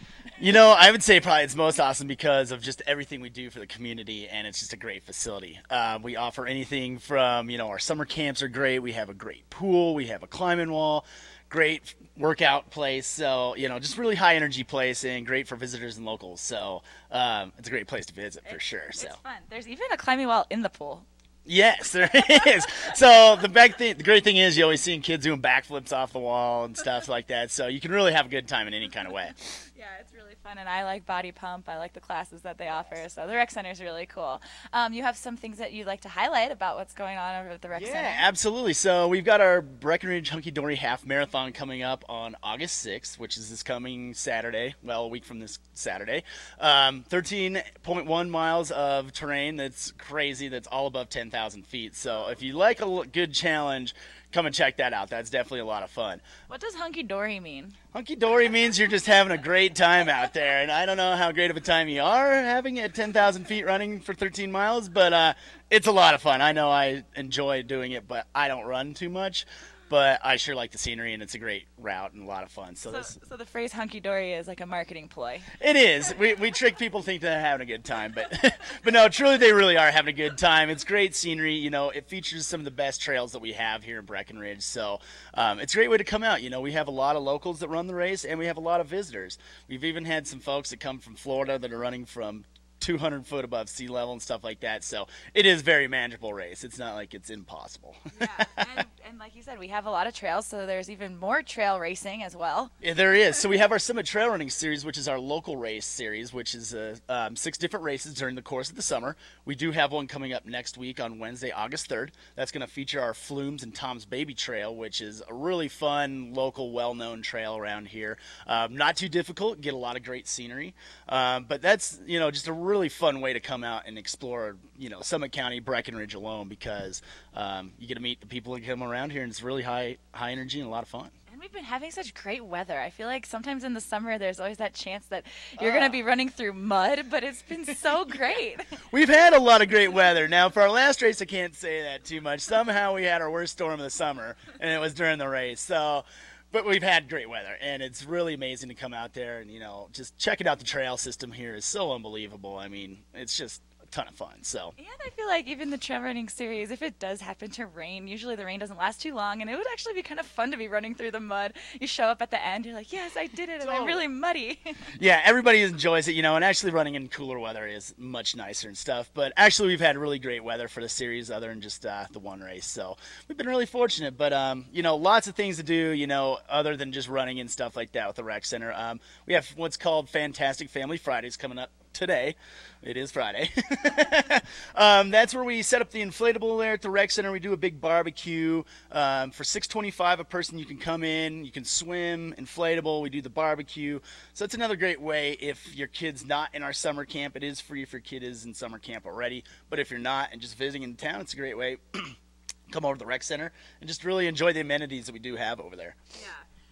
You know, I would say probably it's most awesome because of just everything we do for the community, and it's just a great facility. Uh, we offer anything from, you know, our summer camps are great. We have a great pool. We have a climbing wall. Great workout place. So, you know, just really high energy place and great for visitors and locals. So, um, it's a great place to visit for sure. So, fun. There's even a climbing wall in the pool. Yes, there is. so the big thing, the great thing is you always seeing kids doing backflips off the wall and stuff like that. So you can really have a good time in any kind of way. Yeah, it's really fun, and I like Body Pump. I like the classes that they offer. So the Rec Center is really cool. Um, you have some things that you'd like to highlight about what's going on over at the Rec Yeah, Center. Yeah, absolutely. So we've got our Breckenridge Hunky Dory Half Marathon coming up on August 6th, which is this coming Saturday. Well, a week from this Saturday. Um, 13.1 miles of terrain that's crazy. That's all above 10,000 feet. So if you like a good challenge, come and check that out. That's definitely a lot of fun. What does hunky dory mean? Hunky dory means you're just having a great time out there, and I don't know how great of a time you are having at 10,000 feet running for 13 miles, but uh, it's a lot of fun. I know I enjoy doing it, but I don't run too much. But I sure like the scenery, and it's a great route and a lot of fun. So, So, this, so the phrase hunky dory is like a marketing ploy. it is. We, we trick people to think they're having a good time, but but no, truly they really are having a good time. It's great scenery. You know, it features some of the best trails that we have here in Breckenridge. So um, it's a great way to come out. You know, we have a lot of locals that run the race, and we have a lot of visitors. We've even had some folks that come from Florida that are running from 200 foot above sea level and stuff like that. So it is very manageable race. It's not like it's impossible. Yeah, and, and like you said, we have a lot of trails, so there's even more trail racing as well. Yeah, there is. So we have our Summit Trail Running Series, which is our local race series, which is uh, um, six different races during the course of the summer. We do have one coming up next week on Wednesday, August 3rd. That's going to feature our Flumes and Tom's Baby Trail, which is a really fun, local, well-known trail around here. Um, not too difficult, get a lot of great scenery. Um, but that's, you know, just a really fun way to come out and explore, you know, Summit County, Breckenridge alone, because um, you get to meet the people that come around here, and it's really high, high energy and a lot of fun. And we've been having such great weather. I feel like sometimes in the summer there's always that chance that you're going to be running through mud, but it's been so great. We've had a lot of great weather. Now, for our last race, I can't say that too much. Somehow we had our worst storm of the summer, and it was during the race. So, but we've had great weather, and it's really amazing to come out there and you know just checking out the trail system here is so unbelievable. I mean, it's just ton of fun. So. And I feel like even the trail running series, if it does happen to rain, usually the rain doesn't last too long, and it would actually be kind of fun to be running through the mud. You show up at the end, you're like, yes, I did it, and I'm really muddy. Yeah, everybody enjoys it, you know, and actually running in cooler weather is much nicer and stuff. But actually, we've had really great weather for the series, other than just uh, the one race. So we've been really fortunate. But um, you know, lots of things to do, you know, other than just running and stuff like that with the rec center. Um, we have what's called Fantastic Family Fridays coming up today. It is Friday. um, that's where we set up the inflatable there at the rec center. We do a big barbecue um, for 625 a person. You can come in, you can swim, inflatable. We do the barbecue. So it's another great way if your kid's not in our summer camp. It is free if your kid is in summer camp already. But if you're not and just visiting in town, it's a great way. Come over to the rec center and just really enjoy the amenities that we do have over there. Yeah.